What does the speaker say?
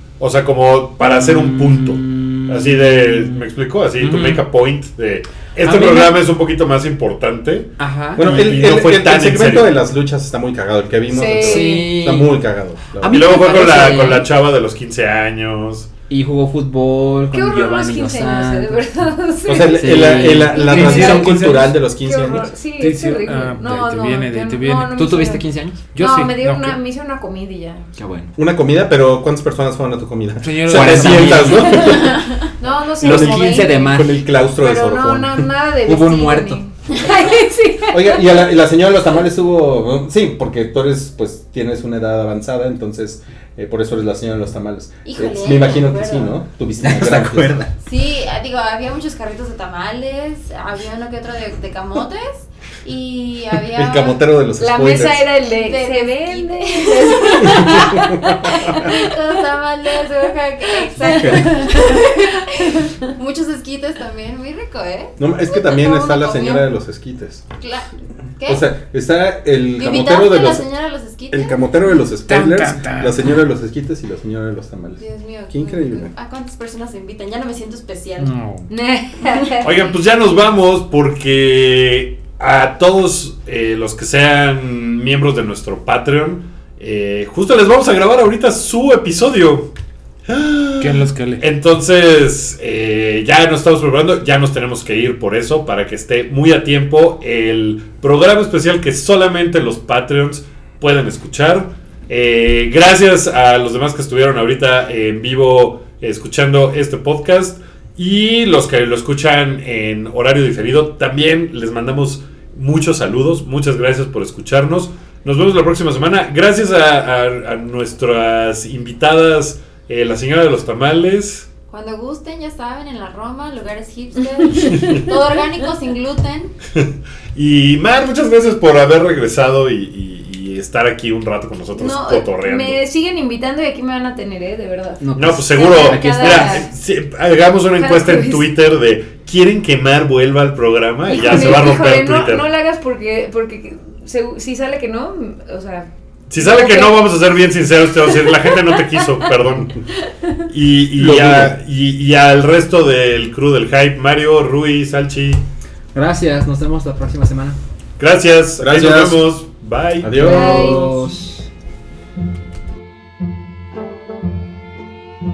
O sea, como para hacer Mm. un punto. Así de, ¿me explico? Así, to Ujú. make a point de... A Este mí me- programa es un poquito más importante. Ajá. Bueno, Y- el, y el- no fue el- el tan en segmento serio. de las luchas está muy cagado. El que vimos Sí. está- Sí. está muy cagado. la A verdad. mí Y luego me fue con la, parece- con la chava de los 15 años. Y jugó fútbol Qué con horror los Giovanni 15 Dos años, eh, de Santos. verdad. sí. O sea, el- Sí. el- el- la, la Sí. transición Sí. cultural de los 15 Qué horror, años. Sí, Te es hicieron- horrible. ah, no, te no, viene, yo te no- viene. no, no me ¿Tú tuviste hicieron. 15 años? Yo no, sí. me, dieron no, una, que- me hicieron una comida y ya. Qué bueno. Una comida, pero ¿cuántas personas fueron a tu comida? Señor, 700, ¿no? No, no sé. Los como 15 de 20, marzo. Con el claustro de Pero Sor no, Juana. no, nada de Hubo un vestido muerto. ni- Ay, sí. Oiga, y a la, y la señora de los tamales estuvo. ¿no? Sí, porque tú eres, pues, tienes una edad avanzada, entonces eh, por eso eres la señora de los tamales. Híjole, Eh, me imagino me que sí, acuerdo. ¿no? Tuviste una gran fiesta. Sí, ah, digo, había muchos carritos de tamales, había uno que otro de, de camotes y había... El camotero de los La spoilers. mesa era el de. De- Se vende. Los tamales, oaxaca, exacto. Muchos esquites también, muy rico, ¿eh? No, es que también Todo está uno la comió. señora de los esquites. Cla- ¿Qué? O sea, está el ¿Me camotero invitaste de a la los. señora de los esquites? El camotero de los spoilers, Tan, tan, tan. la señora de los esquites y la señora de los tamales. Dios mío. Qué increíble. ¿A cuántas personas se invitan? Ya no me siento especial. No. Oigan, pues ya nos vamos porque a todos eh, los que sean miembros de nuestro Patreon, eh, justo les vamos a grabar ahorita su episodio. ¿Quién los cale? Entonces, eh, ya nos estamos preparando, ya nos tenemos que ir por eso, para que esté muy a tiempo el programa especial que solamente los Patreons pueden escuchar. Eh, gracias a los demás que estuvieron ahorita en vivo escuchando este podcast y los que lo escuchan en horario diferido, también les mandamos muchos saludos, muchas gracias por escucharnos. Nos vemos la próxima semana. Gracias a, a- a nuestras invitadas, eh, la señora de los tamales. Cuando gusten, ya saben, en la Roma, lugares hipster, todo orgánico, sin gluten. Y Mar, muchas gracias por haber regresado y, y- y estar aquí un rato con nosotros No, cotorreando. me siguen invitando y aquí me van a tener, ¿eh? De verdad. No, pues seguro. Aquí está. Mira, si- hagamos una Cada encuesta en jueves. Twitter de ¿quieren que Mar vuelva al programa? Y ya Híjole, se va a híjole, romper no, Twitter. No la hagas porque, porque se- si sale que no, o sea, Si sabe que Ok. no, vamos a ser bien sinceros, te voy a decir, la gente no te quiso, perdón. Y, Lo y, a- y- y al resto del crew del hype, Mario, Rui, Salchi, Gracias, nos vemos la próxima semana. gracias. Ahí Gracias. Nos vemos. Bye. Adiós. Adiós.